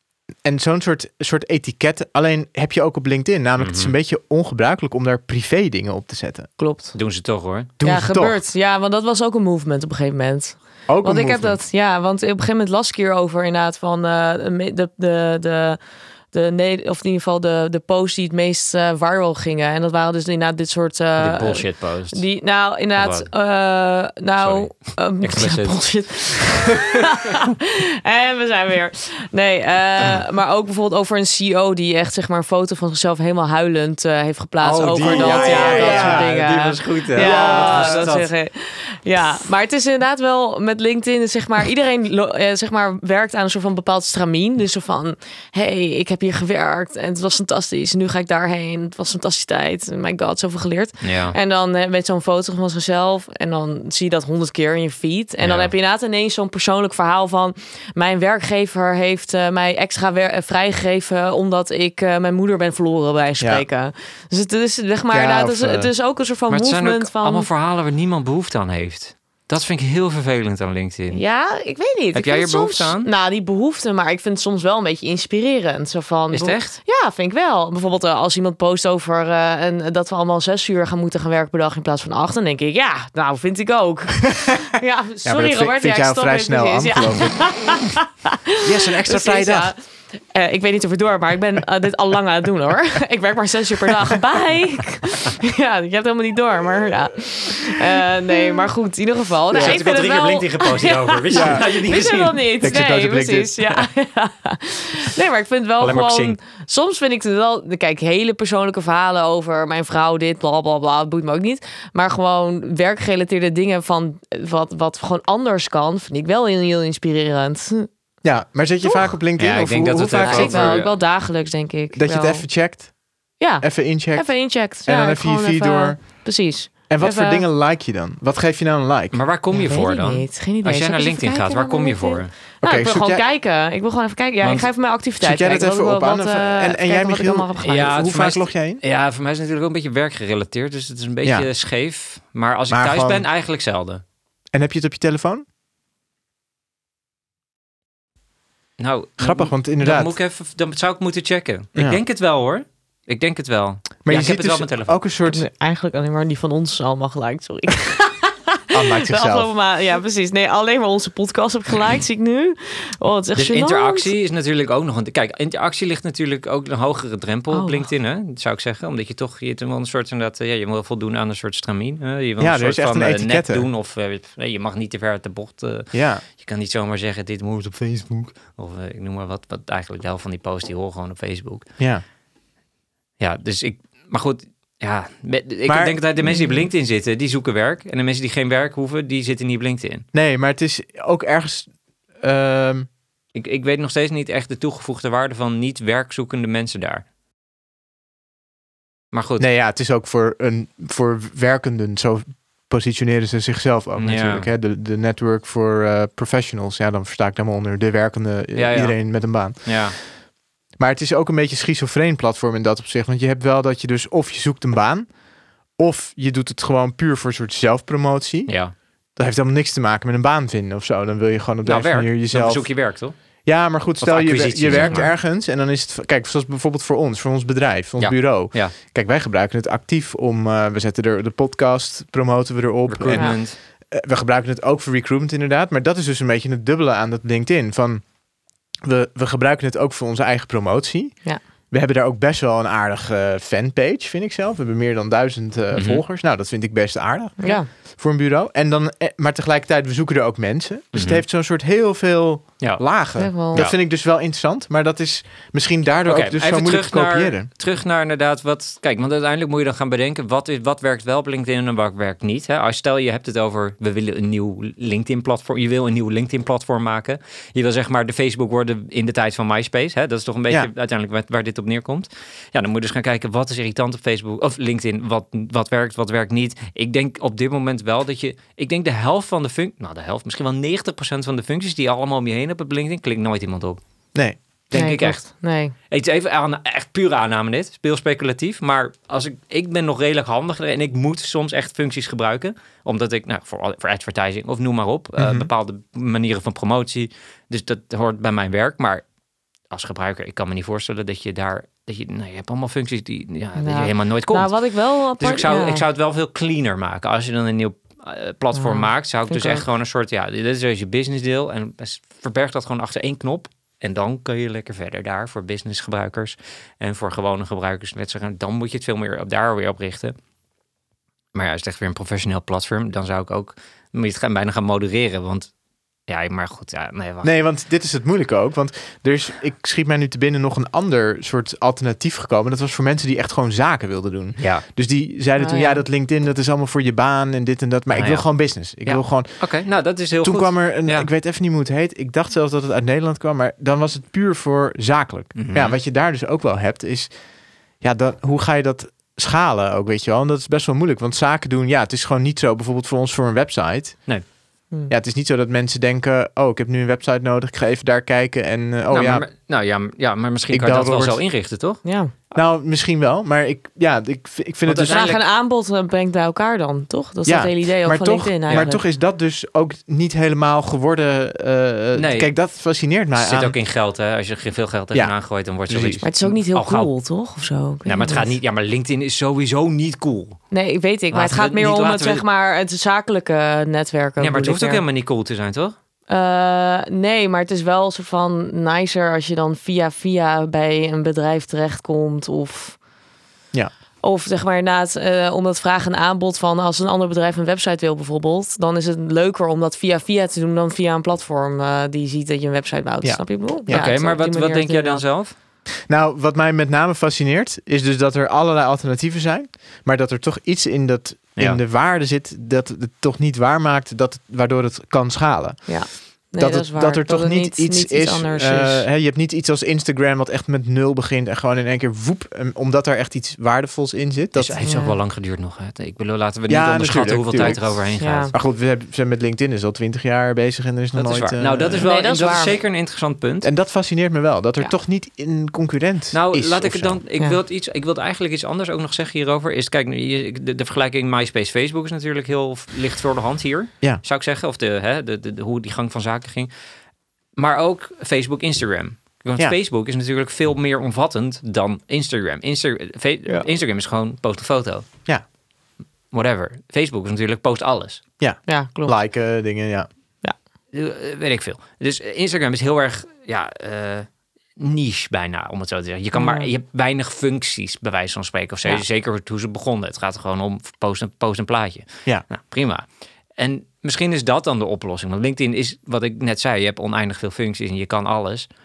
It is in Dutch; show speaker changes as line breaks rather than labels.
en zo'n soort soort etiket. Alleen heb je ook op LinkedIn, namelijk het is een
Mhm.
beetje ongebruikelijk om daar privé dingen op te zetten.
Klopt.
Doen ze toch hoor.
Doen
ja,
ze
gebeurt. Ja, want dat was ook een movement op een gegeven moment.
Toch? Ook
want
een
ik heb
movement.
dat, ja, want op een gegeven moment las ik hierover inderdaad van eh, de, de, de, de, de nee, of in ieder geval de, de posts die het meest eh, viral gingen. En dat waren dus inderdaad dit soort. eh,
Die bullshit post.
Die, nou, inderdaad.
Of
eh, nou, ehm,
Explicit.
ja, bullshit. en we zijn weer. Nee, eh, maar ook bijvoorbeeld over een CEO die echt zeg maar een foto van zichzelf helemaal huilend eh, heeft geplaatst over dat, ja, dat soort dingen.
Die was goed, hè?
Ja,
wat was
dat,
dat?
zeg ik. Ja, maar het is inderdaad wel met LinkedIn, dus zeg maar, iedereen lo- eh, zeg maar, werkt aan een soort van bepaald stramien. Dus zo van, hey, ik heb hier gewerkt en het was fantastisch. En nu ga ik daarheen. Het was een fantastische tijd. My god, zoveel geleerd.
Ja.
En dan eh, met zo'n foto van zichzelf. En dan zie je dat honderd keer in je feed. En dan
Ja.
heb je inderdaad ineens zo'n persoonlijk verhaal van... mijn werkgever heeft eh, mij extra wer- eh, vrijgegeven... omdat ik eh, mijn moeder ben verloren, bij wijze van
Ja.
spreken. Dus het is, zeg maar,
Ja,
inderdaad,
of,
het, is, het
eh,
is ook een soort van
Maar het zijn
movement
ook
van...
allemaal verhalen waar niemand behoefte aan heeft. Dat vind ik heel vervelend aan LinkedIn.
Ja, ik weet niet.
Heb
Ik
jij hier
vind het soms-
behoefte aan?
Nou, die behoefte, maar ik vind het soms wel een beetje inspirerend. Zo van,
Is het echt?
Ja, vind ik wel. Bijvoorbeeld eh, als iemand post over eh, en, dat we allemaal zes uur gaan moeten gaan werken per dag in plaats van acht, dan denk ik, ja, nou vind ik ook. ja,
Ja, maar
sorry
dat vind-
Robert,
vind
ja, ik
jij
stop
vrij
even
snel aan,
precies. Ja,
geloof ik. Yes, een extra vrije
precies,
dag.
ja. Eh, ik weet niet of het door, maar ik ben eh, dit al lang aan het doen hoor. ik werk maar zes uur per dag. Bye. ja, je hebt helemaal niet door, maar ja. Eh, nee, maar goed, in ieder geval. Nou, ik vind het wel...
gepost hierover. Wist
Ja.
je niet
Wist je wel niet?
Ik zit nooit
nee,
op LinkedIn.
precies. Ja. nee, maar ik vind het wel
Alleen maar op
gewoon... Soms vind ik het wel... Kijk, hele persoonlijke verhalen over mijn vrouw dit, bla bla bla. Dat boeit me ook niet. Maar gewoon werkgerelateerde dingen van eh, wat, wat gewoon anders kan... vind ik wel heel, heel inspirerend.
Ja, maar zit je vaak op LinkedIn?
Ja, ik
Of
denk
hoe-
dat
hoe
we het
vaak
Ja,
even
ik
zit je?
over-
wel, ik wel dagelijks, denk ik.
Dat je het
wel.
even checkt,
Ja,
even incheckt.
even incheckt.
En
Ja,
dan even je
gewoon
feed door.
Precies.
En wat voor
Even-
dingen like je dan? Wat geef je nou een like?
Maar waar kom je
Ja, weet
voor
ik
dan?
niet. Geen idee.
Als jij
Zal ik
naar
eens
LinkedIn
even
gaat, waar
kijken
kom je
naar
voor?
LinkedIn? Nou, ik
Oké,
wil
zoek
gewoon
jij-
kijken. Ik wil gewoon even kijken. Ja,
Want-
ik ga even mijn activiteit
Zoek jij dat
kijken.
even
wat
op
ik wel-
aan?
wat, eh,
En- en
kijken
jij,
wat ik
Michiel?
allemaal heb gedaan.
Ja, het
Hoe
voor mij
vaak
is-
log jij in?
Ja, voor mij is het natuurlijk ook een beetje werkgerelateerd. Dus het is een beetje
Ja.
scheef. Maar als ik
Maar
thuis
gewoon-
ben, eigenlijk zelden.
En heb je het op je telefoon?
Nou,
Grappig, want
Dan,
inderdaad.
moet ik even, dan zou ik moeten checken.
Ja.
Ik denk het wel hoor. Ik denk het wel.
maar
ja,
je
ik heb
ziet
het wel op
dus
mijn telefoon.
ook een soort...
Eigenlijk alleen maar die van ons allemaal gelijk, sorry.
Oh,
Ah,
Unlike
De
zichzelf.
afgelopen maand, ja precies. Nee, alleen maar onze podcast heb ik geliked, zie ik nu. Oh, het is echt
Dus
gênant.
interactie is natuurlijk ook nog een... Kijk, interactie ligt natuurlijk ook een hogere drempel op
Oh.
LinkedIn, hè? zou ik zeggen. Omdat je toch, je hebt wel een soort inderdaad... eh, Ja, je wil voldoen aan een soort stramien. hè. Je wil
Ja,
een
er is
soort
echt
van
een
eh, net
etiket, hè.
doen. Of eh, nee, je mag niet te ver uit de bocht. eh.
Ja,
je kan niet zomaar zeggen, dit moet op Facebook. Of eh, ik noem maar wat. Wat eigenlijk de helft van die posts, die horen gewoon op Facebook.
ja.
Ja, dus ik... Maar goed... Ja, met- ik
Maar-
denk dat de mensen die op LinkedIn zitten, die zoeken werk. En de mensen die geen werk hoeven, die zitten niet op LinkedIn.
Nee, maar het is ook ergens... ehm,
Ik, ik weet nog steeds niet echt de toegevoegde waarde van niet werkzoekende mensen daar. Maar goed,
nee, ja, het is ook voor, een, voor werkenden. Zo positioneren ze zichzelf ook
Ja.
natuurlijk. Hè? De, de network voor eh, professionals. Ja, dan versta ik daar maar onder. De werkende, eh,
Ja, ja.
iedereen met een baan.
ja.
Maar het is ook een beetje een schizofreen platform in dat opzicht. Want je hebt wel dat je dus of je zoekt een baan... of je doet het gewoon puur voor een soort zelfpromotie.
ja.
Dat heeft helemaal niks te maken met een baan vinden of zo. Dan wil je gewoon op
Nou,
deze
werk.
manier
Dan
jezelf...
zoek je werk, toch?
Ja, maar goed,
Of
stel je, wer-
acquisitie,
je
zeg
werkt
maar.
ergens en dan is het... Kijk, zoals bijvoorbeeld voor ons, voor ons bedrijf, voor ons
Ja,
bureau.
ja.
Kijk, wij gebruiken het actief om... eh, we zetten er de podcast, promoten we erop. En,
Recruitment.
eh, we gebruiken het ook voor recruitment inderdaad. Maar dat is dus een beetje het dubbele aan dat LinkedIn. Van, we, we gebruiken het ook voor onze eigen promotie.
Ja.
We hebben daar ook best wel een aardige eh, fanpage, vind ik zelf. We hebben meer dan duizend eh,
Mhm.
volgers. Nou, dat vind ik best aardig
Ja,
voor een bureau. En dan, eh, maar tegelijkertijd, we zoeken er ook mensen. Dus het
Mhm.
heeft zo'n soort heel veel
Ja.
lagen.
echt wel.
Dat
Ja.
vind ik dus wel interessant. Maar dat is misschien daardoor
Oké,
ook dus zo
even
moeilijk
terug
te
naar,
kopiëren.
terug naar inderdaad wat... Kijk, want uiteindelijk moet je dan gaan bedenken... wat, is, wat werkt wel op LinkedIn en wat werkt niet. Hè? Als stel je hebt het over... we willen een nieuw LinkedIn-platform... je wil een nieuw LinkedIn-platform maken. Je wil zeg maar de Facebook worden in de tijd van MySpace. Hè? Dat is toch een beetje
Ja.
uiteindelijk waar, waar dit op neerkomt. Ja, dan moet je dus gaan kijken... wat is irritant op Facebook of LinkedIn? Wat, wat werkt, wat werkt niet? Ik denk op dit moment wel dat je... Ik denk de helft van de functies... nou, de helft, misschien wel 90% van de functies... die je allemaal om je heen hebt op LinkedIn... klikt nooit iemand op.
Nee.
Denk
Nee,
ik
klopt.
echt.
Nee.
Het is even aan, echt pure aanname dit. Speel speculatief. Maar als ik, ik ben nog redelijk handig en ik moet soms echt functies gebruiken. Omdat ik, nou, voor, voor advertising of noem maar op. eh,
Mhm.
bepaalde manieren van promotie. Dus dat hoort bij mijn werk. Maar als gebruiker, ik kan me niet voorstellen dat je daar... Dat je, nou, je hebt allemaal functies die, ja, dat je
Nou,
helemaal nooit komt.
Nou, wat ik wel apart...
dus ik zou,
ja.
ik zou het wel veel cleaner maken. Als je dan een nieuw eh, platform
Ja,
maakt, zou ik
vind
dus
ik
echt
ook.
gewoon een soort... Ja, dit is dus je business deel. En verberg dat gewoon achter één knop. En dan kun je lekker verder daar voor business gebruikers. En voor gewone gebruikers met zeggen, dan moet je het veel meer op daar weer op richten. Maar ja, is het echt weer een professioneel platform, dan zou ik ook moet je het gaan, bijna gaan modereren. Want ja, maar goed, ja, nee, wacht.
Nee, want dit is het moeilijke ook. Want er is, ik schiet mij nu te binnen nog een ander soort alternatief gekomen. Dat was voor mensen die echt gewoon zaken wilden doen.
Ja,
Dus die zeiden
Oh,
toen, ja.
ja.
dat LinkedIn, dat is allemaal voor je baan en dit en dat. Maar
Nou
ik wil
ja.
gewoon business. Ik
Ja.
wil gewoon...
oké, nou dat is heel
Toen
goed.
kwam er een,
Ja.
ik weet even niet hoe het heet. Ik dacht zelfs dat het uit Nederland kwam, maar dan was het puur voor zakelijk.
Mhm.
Ja, wat je daar dus ook wel hebt, is... Ja, dan, hoe ga je dat schalen ook, weet je wel? En dat is best wel moeilijk, want zaken doen... Ja, het is gewoon niet zo, bijvoorbeeld voor ons voor een website.
Hm.
Ja, het is niet zo dat mensen denken... Oh, ik heb nu een website nodig, ik ga even daar kijken en... eh, oh
nou,
ja,
maar, nou ja, maar- ja, maar misschien
Ik
kan je dat
bel
wel
Robert.
zo inrichten, toch?
Ja.
nou, misschien wel, maar ik, ja, ik, ik vind het
dat
dus...
is
Vraag
Uiteindelijk-
en aanbod eh, brengt bij elkaar dan, toch? Dat is
Ja,
dat hele idee ook
maar
van
toch,
LinkedIn
maar
eigenlijk.
toch is dat dus ook niet helemaal geworden. eh,
Nee.
Kijk, dat fascineert mij.
Het zit
Nou, aan-
ook in geld, hè? Als je ge- veel geld tegenaan gooit, dan wordt
Precies.
zoiets.
Maar het is ook niet heel
Al Oh, gauw-
cool, toch? Of zo? Ik weet
Ja, maar het gaat niet. Ja, maar LinkedIn is sowieso niet cool.
Nee, ik weet ik.
Laten
Maar het
we
gaat
het
meer
niet-
om het,
laten we-
zeg maar, het zakelijke netwerk.
Ja,
ook,
maar het hoeft
bedoel ik
ook
meer.
helemaal niet cool te zijn, toch?
Eh, nee, maar het is wel een soort van nicer als je dan via via bij een bedrijf terechtkomt of...
Ja.
Of zeg maar inderdaad, eh omdat vraag en aanbod van als een ander bedrijf een website wil bijvoorbeeld, dan is het leuker om dat via via te doen dan via een platform eh, die ziet dat je een website bouwt.
Ja.
Snap je wat ik bedoel?
Ja,
Oké,
het is
maar
op die
wat, wat
manier
denk jij dan
inderdaad.
zelf?
Nou, wat mij met name fascineert, is dus dat er allerlei alternatieven zijn. Maar dat er toch iets in, dat,
Ja.
in de waarde zit dat het toch niet waar maakt, dat, het- waardoor het kan schalen.
Nee,
dat, het,
is waar.
dat er toch
het
niet, iets is.
anders
eh,
is.
hè, je hebt niet iets als Instagram wat echt met nul begint en gewoon in één keer woep, em, omdat daar echt iets waardevols in zit.
Dat
Dat,
heeft
Ja.
ook wel lang geduurd nog. Hè? Ik bedoel, laten we niet
Ja,
onderschatten
natuurlijk,
hoeveel tijd er
tuurlijk.
overheen
Ja.
gaat.
Maar goed, we hebben- we zijn met LinkedIn is al twintig jaar bezig en er is nog
Dat is
nooit.
waar.
eh,
nou, dat is wel
Nee, dat is
dat is
waar.
zeker een interessant punt.
En dat fascineert me wel, dat er
Ja.
toch niet een concurrent
Nou,
is.
laat ik
of
het
zo.
dan. Ik
Ja.
wil het iets. Ik wil het eigenlijk iets anders ook nog zeggen hierover. Is kijk, nu, je- de, de vergelijking MySpace Facebook is natuurlijk heel f- licht voor de hand hier.
Ja.
Zou ik zeggen, of de, hè, de, de, de- hoe die gang van zaken ging. Maar ook Facebook, Instagram. Want
Ja.
Facebook is natuurlijk veel meer omvattend dan Instagram. Insta Fe-
Ja.
Instagram is gewoon post een foto.
Ja.
whatever. Facebook is natuurlijk post alles.
Ja, klopt.
Liken, dingen, ja.
Eh, weet ik veel. Dus eh, Instagram is heel erg ja, eh, niche bijna, om het zo te zeggen. Je, kan maar,
Ja.
je hebt weinig functies, bij wijze van spreken. Of zo.
Ja.
Zeker hoe ze begonnen. Het gaat er gewoon om post een, post een plaatje.
Ja.
Nou, prima. En misschien is dat dan de oplossing. Want LinkedIn is, wat ik net zei, je hebt oneindig veel functies en je kan alles.